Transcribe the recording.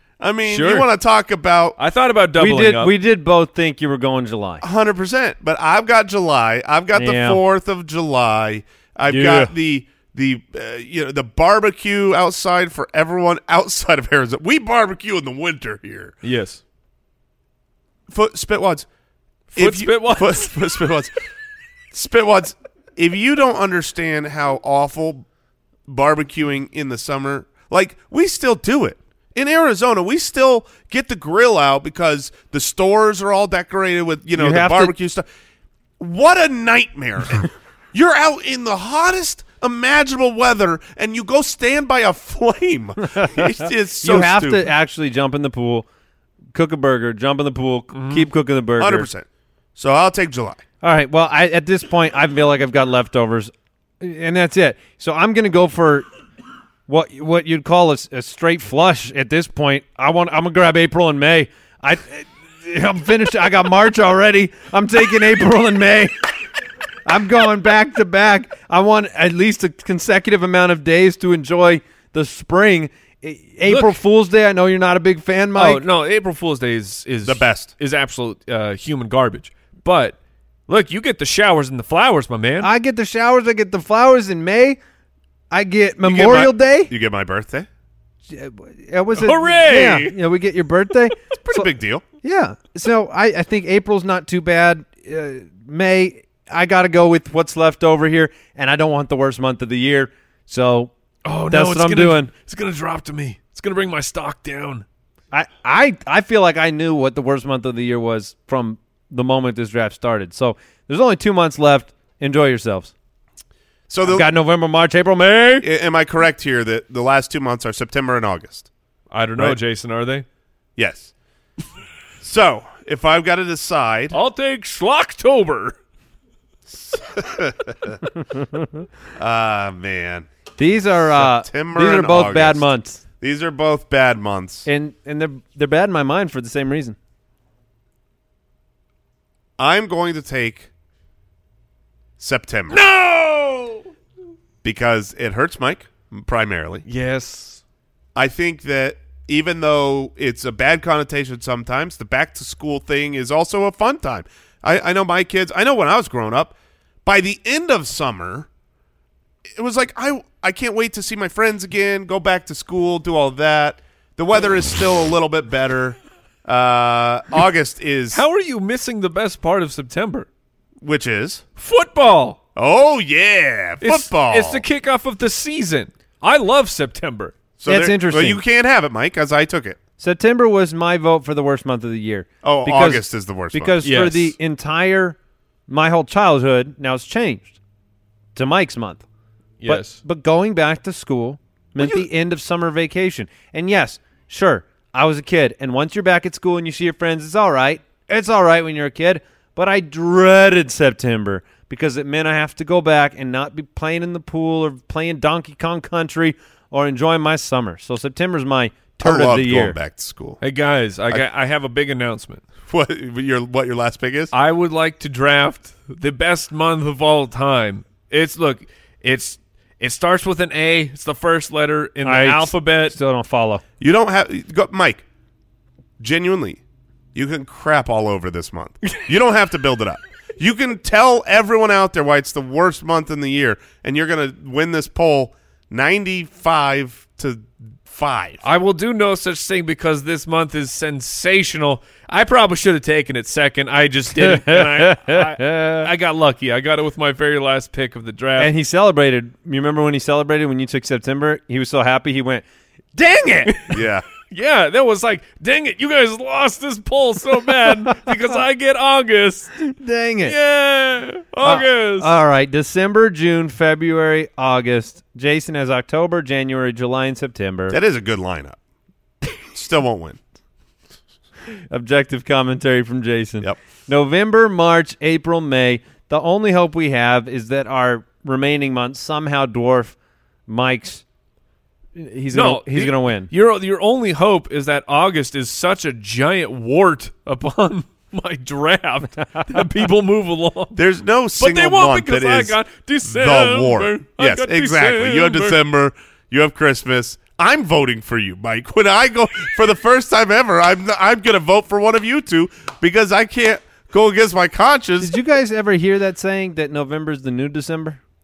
I mean, you Sure. want to talk about I thought about doubling we did. up. We did both think you were going July. hundred percent. But I've got July. I've got Yeah. the fourth of July. I've Yeah. got the the uh, you know the barbecue outside for everyone outside of Arizona. We barbecue in the winter here. yes. Foot spitwads. Foot If you- spitwads? Foot, foot spitwads. spitwads. If you don't understand how awful barbecuing in the summer, like we still do it in Arizona, we still get the grill out because the stores are all decorated with you know You the have to- barbecue stuff. What a nightmare! You're out in the hottest imaginable weather, and you go stand by a flame. It's, it's so you have stupid. to actually jump in the pool, cook a burger, jump in the pool, c- keep cooking the burger. hundred percent. So I'll take July. All right. Well, I, at this point, I feel like I've got leftovers, and that's it. So I'm going to go for what what you'd call a, s- a straight flush. At this point, I want I'm going to grab April and May. I I'm finished. I got March already. I'm taking April and May. I'm going back to back. I want at least a consecutive amount of days to enjoy the spring. A- April Look- Fool's Day. I know you're not a big fan, Mike. Oh no, April Fool's Day is, is The best. Is absolute uh, human garbage. But look, you get the showers and the flowers, my man. I get the showers. I get the flowers in May. I get You get Memorial my- Day. You get my birthday. It was a, Hooray! Yeah, you know, we get your birthday. it's Pretty big deal. Yeah. So I, I think April's not too bad. Uh, May, I got to go with what's left over here, and I don't want the worst month of the year. So oh no, that's it's what I'm gonna, doing. It's gonna drop to me. It's gonna bring my stock down. I, I, I feel like I knew what the worst month of the year was from the moment this draft started. So there's only two months left. Enjoy yourselves. So the, We've got November, March, April, May. A- Am I correct here that the last two months are September and August? I don't know, Right. Jason. Are they? Yes. So if I've got to decide, I'll take Schlocktober. ah man, These are uh, these September are and both bad August. months, these are both bad months. and and they're they're bad in my mind for the same reason. I'm going to take September No. because it hurts Mike primarily. Yes. I think that even though it's a bad connotation sometimes, the back to school thing is also a fun time. I, I know my kids, I know when I was growing up, by the end of summer, it was like I I can't wait to see my friends again, go back to school, do all that. The weather is still a little bit better. Uh, August is How are you missing the best part of September? which is Football. oh yeah, It's- football. It's, the kickoff of the season. I love September. so That's there- interesting. Well, you can't have it, Mike, as I took it. September was my vote for the worst month of the year. Oh, August is the worst month. Because for Yes. the entire my whole childhood, now it's changed to Mike's month. Yes. But but going back to school meant the end of summer vacation. And yes, sure, I was a kid, and once you're back at school and you see your friends, it's all right. It's all right when you're a kid. But I dreaded September because it meant I have to go back and not be playing in the pool or playing Donkey Kong Country or enjoying my summer. So September's my I turn of loved the year. going back to school. Hey guys, I, got, I have a big announcement. What your what your last pick is? I would like to draft the best month of all time. It's look, it's it starts with an A. It's the first letter in the I s- alphabet. Still don't follow. You don't have go, Mike. Genuinely, you can crap all over this month. You don't have to build it up. You can tell everyone out there why it's the worst month in the year, and you're going to win this poll ninety-five to five. I will do no such thing because this month is sensational. I probably should have taken it second. I just didn't. and I, I, I got lucky. I got it with my very last pick of the draft. And he celebrated. You remember when he celebrated when you took September? He was so happy. He went, "Dang it!" yeah, yeah, that was like, dang it, you guys lost this poll so bad because I get August. Dang it! Yeah, Uh, August. All right, December, June, February, August. Jason has October, January, July, and September. that is a good lineup. Still won't win. Objective commentary from Jason. Yep. November, March, April, May. The only hope we have is that our remaining months somehow dwarf Mike's. He's no, gonna, he's you- gonna win. Your your only hope is that August is such a giant wart upon my draft that people move along. There's no But single they won't month because that I is got December. the war. I Yes, got exactly. You have December. December. You have Christmas. I'm voting for you, Mike. When I go for the first time ever, I'm I'm gonna vote for one of you two because I can't go against my conscience. Did you guys ever hear that saying that November's the new December?